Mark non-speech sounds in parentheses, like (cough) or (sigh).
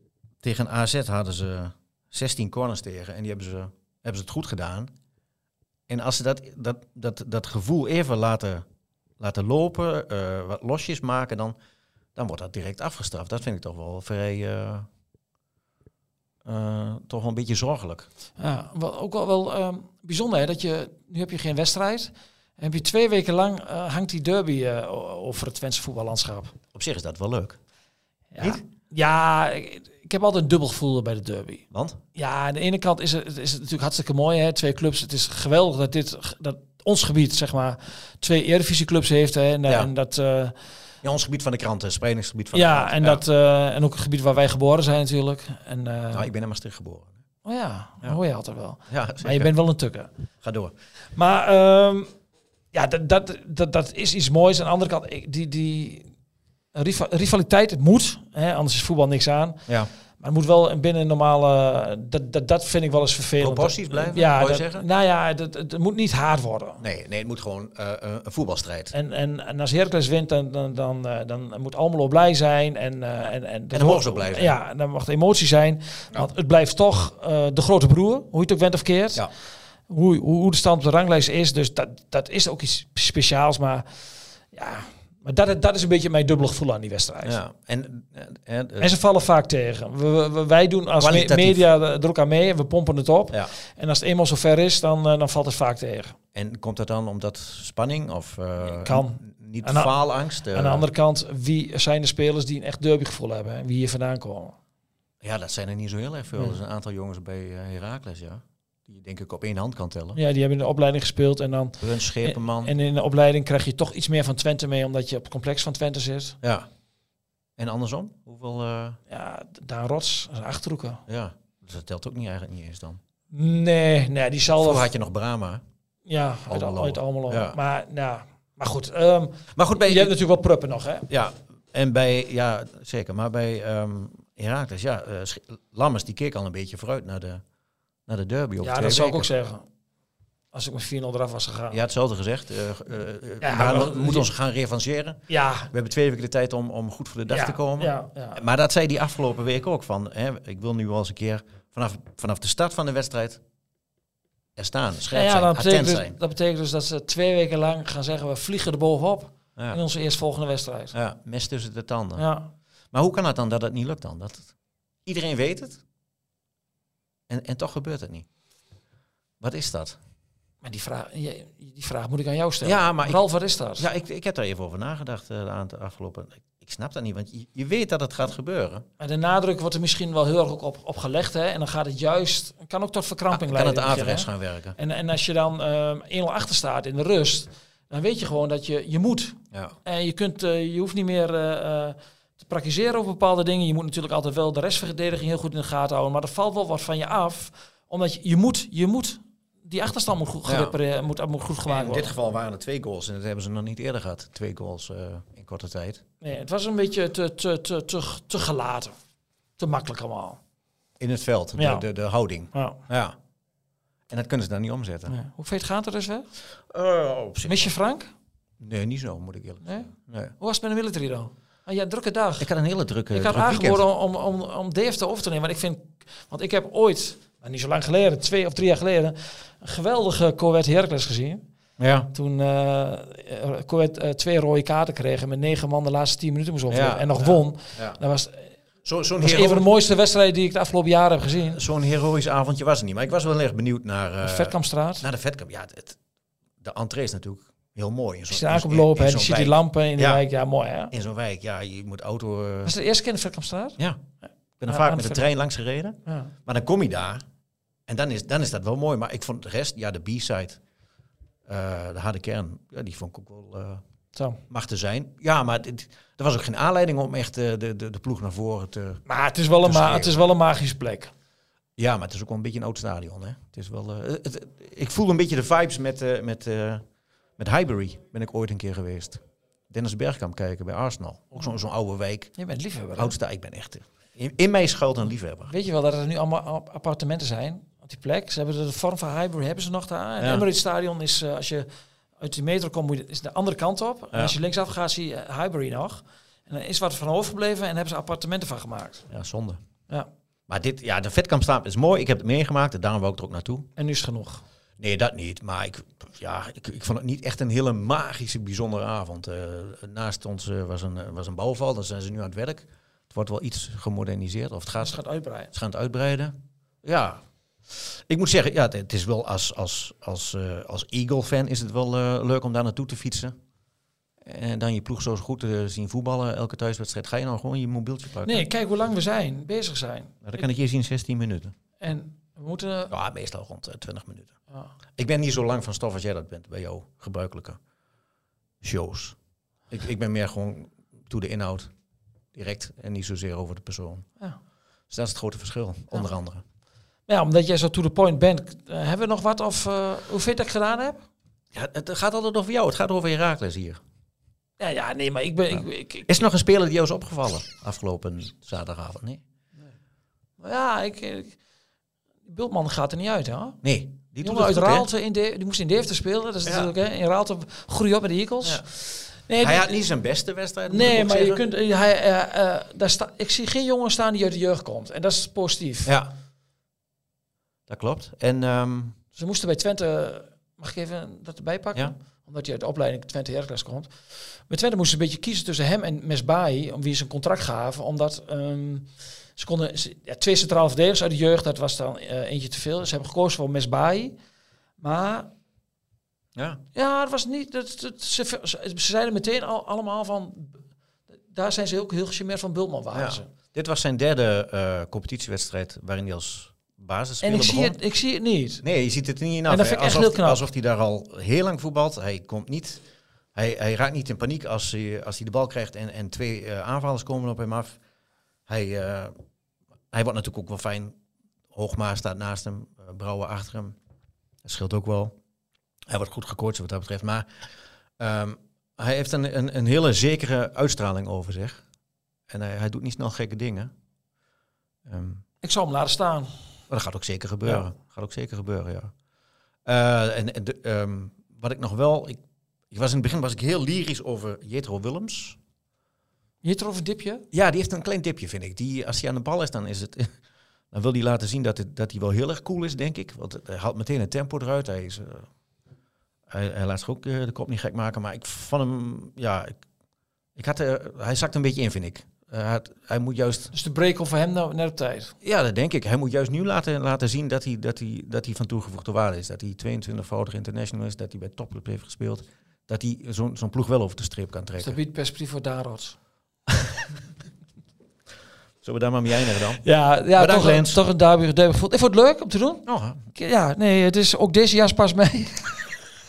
tegen AZ hadden ze 16 corners tegen en die hebben ze, hebben ze het goed gedaan. En als ze dat, dat, dat, dat gevoel even laten, laten lopen, eh, wat losjes maken, dan, dan wordt dat direct afgestraft. Dat vind ik toch wel vrij. eh, eh, toch wel een beetje zorgelijk. Ja, wel, ook wel, wel ehm, bijzonder hè, dat je nu heb je geen wedstrijd. En heb je twee weken lang eh, hangt die derby eh, o- over het Twentse voetballandschap. Op zich is dat wel leuk. Ja, Niet? ja ik, ik heb altijd een dubbel gevoel bij de derby. Want? Ja, aan de ene kant is het, is het natuurlijk hartstikke mooi, hè, twee clubs. Het is geweldig dat dit dat ons gebied zeg maar twee eredivisieclubs heeft hè, en, eh, Ja. en dat. eh, Ja, ons gebied van de kranten, het spreidingsgebied van de Ja, kranten. en, Dat, eh, en ook het gebied waar wij geboren zijn natuurlijk. En, eh, Nou, ik ben in Maastricht geboren. Oh ja, dat Ja. hoor je altijd wel. Ja, Maar zeker. je bent wel een tukker. Ga door. Maar ehm, ja, dat, dat, dat, dat is iets moois. Aan de andere kant, ik- die, die riva- rivaliteit, het moet. Hè, anders is voetbal niks aan. Ja. Maar het moet wel een binnen een normale... Dat, dat, dat vind ik wel eens vervelend. Proporties blijven, ja, wou je dat- zeggen? Nou ja, dat- het het moet niet hard worden. Nee, nee, het moet gewoon eh, eh, een voetbalstrijd. En, En, en, en als Heracles wint, dan, dan, dan, eh, dan moet Almelo blij zijn. En, eh, en, en, dan mogen ze ook blij zijn. Ja, en dan mag de emotie zijn. Want het blijft toch eh, de grote broer, hoe je het ook went of keert. Ja. Hoe, hoe, hoe de stand op de ranglijst is. Dus dat, dat is ook iets speciaals. Maar, ja, maar dat, dat is een beetje mijn dubbele gevoel aan die wedstrijd. ja. en, eh, eh, En ze vallen vaak tegen. We, we- wij doen als me- Kwalitatief. media er ook aan mee en we pompen het op. ja. En als het eenmaal zover is, dan, eh, dan valt het vaak tegen. en komt dat dan omdat spanning of eh, Kan. n- niet Aan de- faalangst? eh, Aan de andere kant, wie zijn de spelers die een echt derbygevoel hebben en wie hier vandaan komen? Ja, dat zijn er niet zo heel erg veel. Nee. Er zijn een aantal jongens bij eh, Heracles, ja. Die je denk ik op één hand kan tellen. Ja, die hebben in de opleiding gespeeld en dan. Bruns, Schepenman. En in de opleiding krijg je toch iets meer van Twente mee, omdat je op het complex van Twente zit. ja. En andersom? Hoeveel? eh, Ja, Daan Rots, dat is een achterhoeken. ja. Dus dat telt ook niet eigenlijk niet eens dan. Nee, nee, die zal Vroeger wel. had je nog Brama. Ja, uit Almelo. Al- uit Almelo. Ja. Maar, nou, maar goed, ehm, Maar goed, bij, je hebt natuurlijk wel pruppen nog, hè? Ja, en bij, ja, zeker. Maar bij ehm Herakles, ja, eh, Sch- Lammers die keek al een beetje vooruit naar de, naar de derby. Op Ja, twee dat zou ik weken. ook zeggen. Als ik met 4-0 eraf was gegaan. Je had hetzelfde gezegd. eh, eh, eh, Ja, maar maar- we moeten ons gaan revancheren. ja. We hebben twee weken de tijd om, om goed voor de dag ja, te komen. Ja, ja. Maar dat zei die afgelopen week ook. Van, hè, ik wil nu wel eens een keer vanaf, vanaf de start van de wedstrijd er staan. Ja, Scherp ja, zijn, dat, attent betekent dus, zijn. dat betekent dus dat ze twee weken lang gaan zeggen, we vliegen er bovenop in Ja. onze eerstvolgende wedstrijd. Ja, mes tussen de tanden. Ja. Maar hoe kan het dan dat het niet lukt dan? Dat het- iedereen weet het en, en toch gebeurt het niet. Wat is dat? Maar die vraag, je- die vraag moet ik aan jou stellen. Ja, maar ik- Ralf, wat is dat? Ja, ik, ik heb daar even over nagedacht eh, aan de afgelopen... Ik, ik snap dat niet, want je, je weet dat het gaat gebeuren. Maar de nadruk wordt er misschien wel heel erg ook op, op gelegd. Hè? En dan gaat het juist, kan ook tot verkramping Ah, kan het leiden. weet je, averechts hè? gaan werken. En, en als je dan ehm 1-0 achter staat in de rust, dan weet je gewoon dat je, je moet. Ja. En je, kunt, eh, je hoeft niet meer eh, eh, te praktiseren op bepaalde dingen. Je moet natuurlijk altijd wel de restverdediging heel goed in de gaten houden. Maar er valt wel wat van je af, omdat je, je moet, je moet. Die achterstand moet goed, Ja. gerepareerd- moet, moet goed gemaakt In dit worden. geval waren er twee goals en dat hebben ze nog niet eerder gehad. Twee goals eh, in korte tijd. Nee, het was een beetje te, te, te, te, te gelaten. Te makkelijk allemaal. In het veld, de, Ja. de, de houding. Ja. Ja. En dat kunnen ze dan niet omzetten. Ja. Hoe veet gaat het dus weer? Eh, op zich. Mis je Frank? Nee, niet zo, moet ik eerlijk Nee? zeggen. Nee. Hoe was het met de military dan? Ah, ja, drukke dag. Ik had een hele drukke Ik had druk weekend. aangeboden om, om, om DFT over te nemen. Want ik, vind, want ik heb ooit, maar niet zo lang geleden, twee of drie jaar geleden, een geweldige Corvette Hercules gezien. Ja. Toen eh, eh Corvette eh, twee rode kaarten kreeg en met negen man de laatste tien minuten moest opnemen Ja, en nog ja. won. ja. Dat was, Zo, zo'n dat was een van de mooiste wedstrijden die ik de afgelopen jaren heb gezien. Zo'n heroïsch avondje was het niet. Maar ik was wel erg benieuwd naar, eh, Vetkampstraat. naar de vetkamp. Ja, het, het- de entree is natuurlijk heel mooi. In Als zo'n je daar aankomt in- in lopen, hè, zo'n dan zie je die wijk- lampen in de Ja. wijk. Ja, mooi hè. In zo'n wijk, ja, je moet auto... eh, Was het de eerste keer in de Vetkampstraat? ja, ik ben er Ja, vaak aan met de de trein langs gereden. Ja. Maar dan kom je daar en dan is, dan is dat wel mooi. Maar ik vond de rest, ja, de B-side, eh, de harde kern, ja, die vond ik ook wel... eh, Zo. mag er zijn. Ja, maar dit, er was ook geen aanleiding om echt eh, de, de, de ploeg naar voren te... Maar het is, wel een ma- schreeuwen. het is wel een magische plek. Ja, maar het is ook wel een beetje een oud stadion. Hè? Het is wel, eh, het- ik voel een beetje de vibes met, eh, met, eh, met Highbury. Ben ik ooit een keer geweest. Dennis Bergkamp kijken bij Arsenal. Ook zo'n zo'n oude wijk. Je bent liefhebber. hè? Oud sta- ik ben echt... eh, In, in mij schuilt een liefhebber. Weet je wel dat er nu allemaal ap- appartementen zijn op die plek? Ze hebben de vorm van Highbury hebben ze nog daar. En Ja. Emirates Stadion is eh, als je uit die metro komt, moet je, is de andere kant op. En Ja. als je linksaf gaat, zie je eh, Highbury nog. En er is wat van overgebleven en hebben ze appartementen van gemaakt. Ja, zonde. Ja. Maar dit, ja, de vetkamp staat is mooi. Ik heb het meegemaakt en daarom wou ik er ook naartoe. En nu is het genoeg. Nee, dat niet. Maar ik, ja, ik, ik vond het niet echt een hele magische, bijzondere avond. Eh, naast ons eh, was, een, eh, was een bouwval. Daar zijn ze nu aan het werk. Het wordt wel iets gemoderniseerd. Of het gaat Als het gaat uitbreiden. Ze gaan het uitbreiden. Ja. Ik moet zeggen, ja, het- het is wel als, als, als, eh, als Eagle-fan is het wel eh, leuk om daar naartoe te fietsen. En dan je ploeg zo goed te zien voetballen elke thuiswedstrijd. Ga je nou gewoon je mobieltje pakken? Nee, kijk hoe lang we zijn, bezig zijn. Nou, dan kan ik hier zien 16 minuten. En we moeten... Ja, meestal rond eh, 20 minuten. ah, Ik ben niet zo lang van stof als jij dat bent bij jouw gebruikelijke shows. Ik, ik ben meer gewoon toe de inhoud direct en niet zozeer over de persoon. ja. Dus dat is het grote verschil, onder andere. Ja, omdat jij zo to the point bent, eh, hebben we nog wat? Of eh, hoe vind ik het gedaan heb? Ja, het gaat altijd over jou. Het gaat over Herakles hier. Ja, ja, nee, maar ik ben... Ik, ik, ik- Is er nog een speler die jou is opgevallen afgelopen zaterdagavond? Nee. ja, ik, ik- Bultman gaat er niet uit, hè? Nee. Die Die doet jongen het uit goed, hè? Raalte, in de, die moest in Deventer spelen. Dat is Ja. natuurlijk, hè, in Raalte groei op bij de Eagles. Ja. Nee, Hij die- had niet zijn beste wedstrijd. moet ik nee ook maar je zeggen. kunt, eh, hij, eh, eh, daar sta, ik zie geen jongen staan die uit de jeugd komt. En dat is positief. Ja. Dat klopt. En ehm, Ze moesten bij Twente, mag ik even dat erbij pakken? Ja. Omdat hij uit de opleiding Twente Heracles komt. Bij Twente moesten ze een beetje kiezen tussen hem en Mesbaai, om wie ze een contract gaven. Omdat ehm, ze konden, ze- ja, twee centrale verdedigers uit de jeugd, dat was dan eh, eentje te veel. Ze hebben gekozen voor Mesbaai. Maar ja. Ja, het was niet. Dat, dat- ze, ze ze zeiden meteen al, allemaal van. Daar zijn ze ook heel gecharmeerd van Bulman waren Ja. ze. Dit was zijn derde eh, competitiewedstrijd waarin hij als En basisspeler ik zie, begon. het, ik zie het niet. Nee, je ziet het er niet in En af. dat hè. vind ik echt alsof, heel knap. Alsof hij daar al heel lang voetbalt. Hij komt niet... Hij, hij raakt niet in paniek als hij, als hij de bal krijgt en, en twee eh, aanvallers komen op hem af. Hij, eh, hij wordt natuurlijk ook wel fijn. Hoogma staat naast hem, eh, Brouwer achter hem. Dat scheelt ook wel. Hij wordt goed gecoacht wat dat betreft. Maar ehm, hij heeft een, een, een hele zekere uitstraling over zich. En hij, hij doet niet snel gekke dingen. Ehm, Ik zal hem laten staan. maar dat gaat ook zeker gebeuren. Gaat ook zeker gebeuren, ja. Eh, en en de, ehm, wat ik nog wel... Ik, ik was in het begin was ik heel lyrisch over Jetro Willems. Hier trof een dipje. Ja, die heeft een klein dipje, vind ik. Die, als hij aan de bal is, dan is het... (laughs) Dan wil hij laten zien dat, het, dat hij wel heel erg cool is, denk ik. Want het- hij haalt meteen het tempo eruit. Hij, is, eh, hij, hij laat zich ook eh, de kop niet gek maken. Maar ik vond hem... Ja, ik, ik had, er- hij zakt een beetje in, vind ik. Eh, hij had- hij moet juist Dus de break over hem nou net op tijd. ja, dat denk ik. Hij moet juist nu laten, laten zien dat hij, dat, hij, dat hij van toegevoegde waarde is. Dat hij 22-voudig international is, dat hij bij topclub heeft gespeeld. Dat hij zo'n zo'n ploeg wel over de streep kan trekken. Stabiet Dus perspectief voor Darot. Zullen we daar maar mee eindigen dan? Ja, ja Bedankt, toch, een, Lens. toch een derby, derby gevoel. Ik vond het leuk om te doen. Oh, Ik- Ja, nee, het is ook deze jas (laughs) pas mee.